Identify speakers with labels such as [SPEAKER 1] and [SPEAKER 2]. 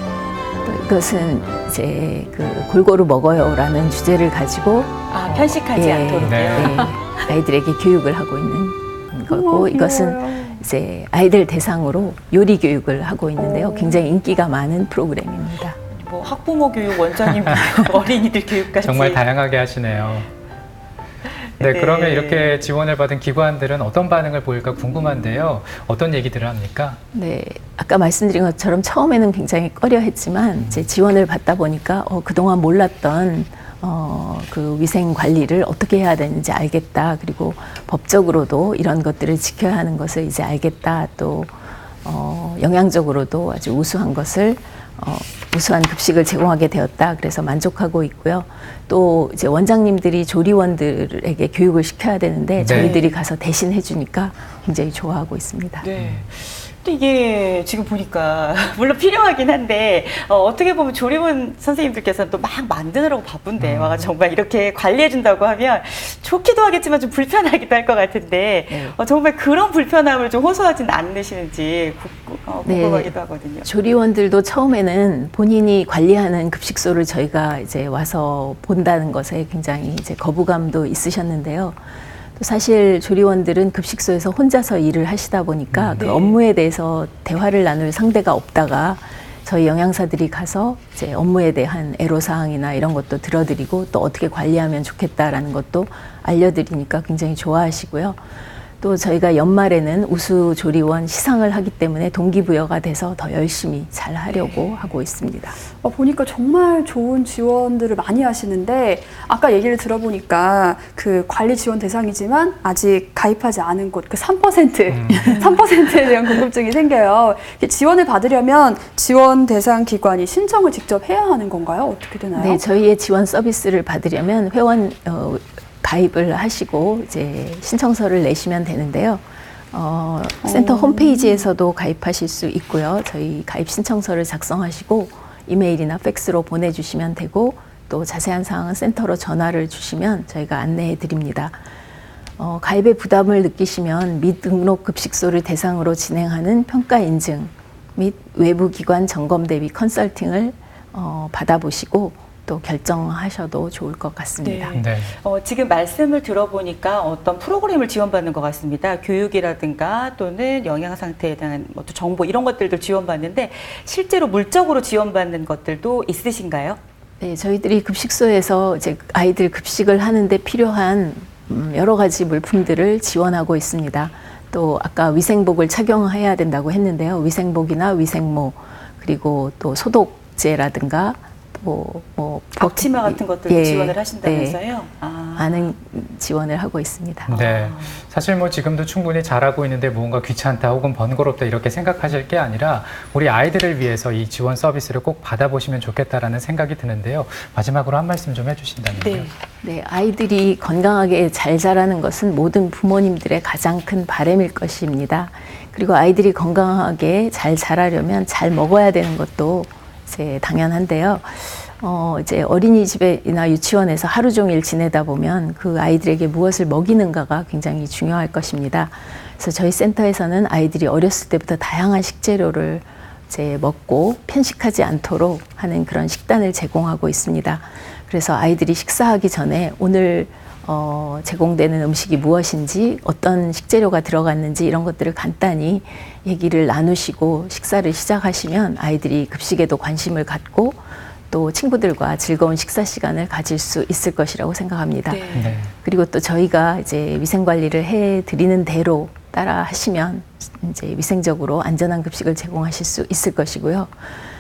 [SPEAKER 1] 또 이것은 이제 그 골고루 먹어요라는 주제를 가지고
[SPEAKER 2] 아, 편식하지
[SPEAKER 1] 예,
[SPEAKER 2] 않도록요.
[SPEAKER 3] 네.
[SPEAKER 1] 예, 아이들에게 교육을 하고 있는 거고 이것은. 이제 아이들 대상으로 요리 교육을 하고 있는데요. 굉장히 인기가 많은 프로그램입니다.
[SPEAKER 2] 뭐 학부모 교육, 원장님 어린이들 교육까지.
[SPEAKER 3] 정말 다양하게 하시네요. 네,
[SPEAKER 2] 네.
[SPEAKER 3] 그러면 이렇게 지원을 받은 기관들은 어떤 반응을 보일까 궁금한데요. 어떤 얘기들을 합니까?
[SPEAKER 1] 네, 아까 말씀드린 것처럼 처음에는 굉장히 꺼려했지만 이제 지원을 받다 보니까 어, 그동안 몰랐던 어, 그 위생 관리를 어떻게 해야 되는지 알겠다. 그리고 법적으로도 이런 것들을 지켜야 하는 것을 이제 알겠다. 또 어, 영양적으로도 아주 우수한 것을 어, 우수한 급식을 제공하게 되었다. 그래서 만족하고 있고요. 또 이제 원장님들이 조리원들에게 교육을 시켜야 되는데
[SPEAKER 3] 네.
[SPEAKER 1] 저희들이 가서 대신 해주니까 굉장히 좋아하고 있습니다.
[SPEAKER 2] 네. 또 이게 지금 보니까 물론 필요하긴 한데 어, 떻게 보면 조리원 선생님들께서는 또 막 만드느라고 바쁜데
[SPEAKER 3] 음.
[SPEAKER 2] 와 정말 이렇게 관리해 준다고 하면 좋기도 하겠지만 좀 불편하기도 할 것 같은데
[SPEAKER 1] 네.
[SPEAKER 2] 어, 정말 그런 불편함을 좀 호소하진 않으시는지 구- 어,
[SPEAKER 1] 네.
[SPEAKER 2] 궁금하기도 하거든요.
[SPEAKER 1] 조리원들도 처음에는 본인이 관리하는 급식소를 저희가 이제 와서 본다는 것에 굉장히 이제 거부감도 있으셨는데요. 또 사실 조리원들은 급식소에서 혼자서 일을 하시다 보니까 그
[SPEAKER 2] 네.
[SPEAKER 1] 업무에 대해서 대화를 나눌 상대가 없다가 저희 영양사들이 가서 이제 업무에 대한 애로사항이나 이런 것도 들어드리고 또 어떻게 관리하면 좋겠다라는 것도 알려드리니까 굉장히 좋아하시고요. 또 저희가 연말에는 우수 조리원 시상을 하기 때문에 동기부여가 돼서 더 열심히 잘 하려고 하고 있습니다.
[SPEAKER 4] 어, 보니까 정말 좋은 지원들을 많이 하시는데 아까 얘기를 들어보니까 그 관리 지원 대상이지만 아직 가입하지 않은 곳 그 3%
[SPEAKER 3] 음.
[SPEAKER 4] 3%에 대한 궁금증이 생겨요. 지원을 받으려면 지원 대상 기관이 신청을 직접 해야 하는 건가요? 어떻게 되나요?
[SPEAKER 1] 네, 저희의 지원 서비스를 받으려면 회원 어, 가입을 하시고 이제 신청서를 내시면 되는데요. 어, 센터
[SPEAKER 4] 오.
[SPEAKER 1] 홈페이지에서도 가입하실 수 있고요. 저희 가입 신청서를 작성하시고 이메일이나 팩스로 보내주시면 되고 또 자세한 사항은 센터로 전화를 주시면 저희가 안내해 드립니다. 어, 가입의 부담을 느끼시면 미등록 급식소를 대상으로 진행하는 평가 인증 및 외부 기관 점검 대비 컨설팅을 어, 받아보시고 또 결정하셔도 좋을 것 같습니다.
[SPEAKER 2] 네.
[SPEAKER 3] 네.
[SPEAKER 2] 어, 지금 말씀을 들어보니까 어떤 프로그램을 지원받는 것 같습니다. 교육이라든가 또는 영양 상태에 대한 어떤 정보 이런 것들도 지원받는데 실제로 물적으로 지원받는 것들도 있으신가요?
[SPEAKER 1] 네, 저희들이 급식소에서 이제 아이들 급식을 하는데 필요한 음, 여러 가지 물품들을 지원하고 있습니다. 또 아까 위생복을 착용해야 된다고 했는데요. 위생복이나 위생모 그리고 또 소독제라든가 또뭐
[SPEAKER 2] 앞치마 같은 것들도
[SPEAKER 1] 예,
[SPEAKER 2] 지원을
[SPEAKER 1] 네.
[SPEAKER 2] 하신다면서요? 아.
[SPEAKER 1] 많은 지원을 하고 있습니다.
[SPEAKER 3] 네. 사실 뭐 지금도 충분히 잘하고 있는데 뭔가 귀찮다 혹은 번거롭다 이렇게 생각하실 게 아니라 우리 아이들을 위해서 이 지원 서비스를 꼭 받아보시면 좋겠다라는 생각이 드는데요. 마지막으로 한 말씀 좀 해주신다면요.
[SPEAKER 2] 네.
[SPEAKER 1] 네, 아이들이 건강하게 잘 자라는 것은 모든 부모님들의 가장 큰 바람일 것입니다. 그리고 아이들이 건강하게 잘 자라려면 잘 먹어야 되는 것도 이제 당연한데요. 어, 이제 어린이집이나 유치원에서 하루 종일 지내다 보면 그 아이들에게 무엇을 먹이는가가 굉장히 중요할 것입니다. 그래서 저희 센터에서는 아이들이 어렸을 때부터 다양한 식재료를 이제 먹고 편식하지 않도록 하는 그런 식단을 제공하고 있습니다. 그래서 아이들이 식사하기 전에 오늘 어, 제공되는 음식이 무엇인지 어떤 식재료가 들어갔는지 이런 것들을 간단히 얘기를 나누시고 식사를 시작하시면 아이들이 급식에도 관심을 갖고 또 친구들과 즐거운 식사 시간을 가질 수 있을 것이라고 생각합니다.
[SPEAKER 2] 네.
[SPEAKER 3] 네.
[SPEAKER 1] 그리고 또 저희가 이제 위생 관리를 해 드리는 대로 따라 하시면 이제 위생적으로 안전한 급식을 제공하실 수 있을 것이고요.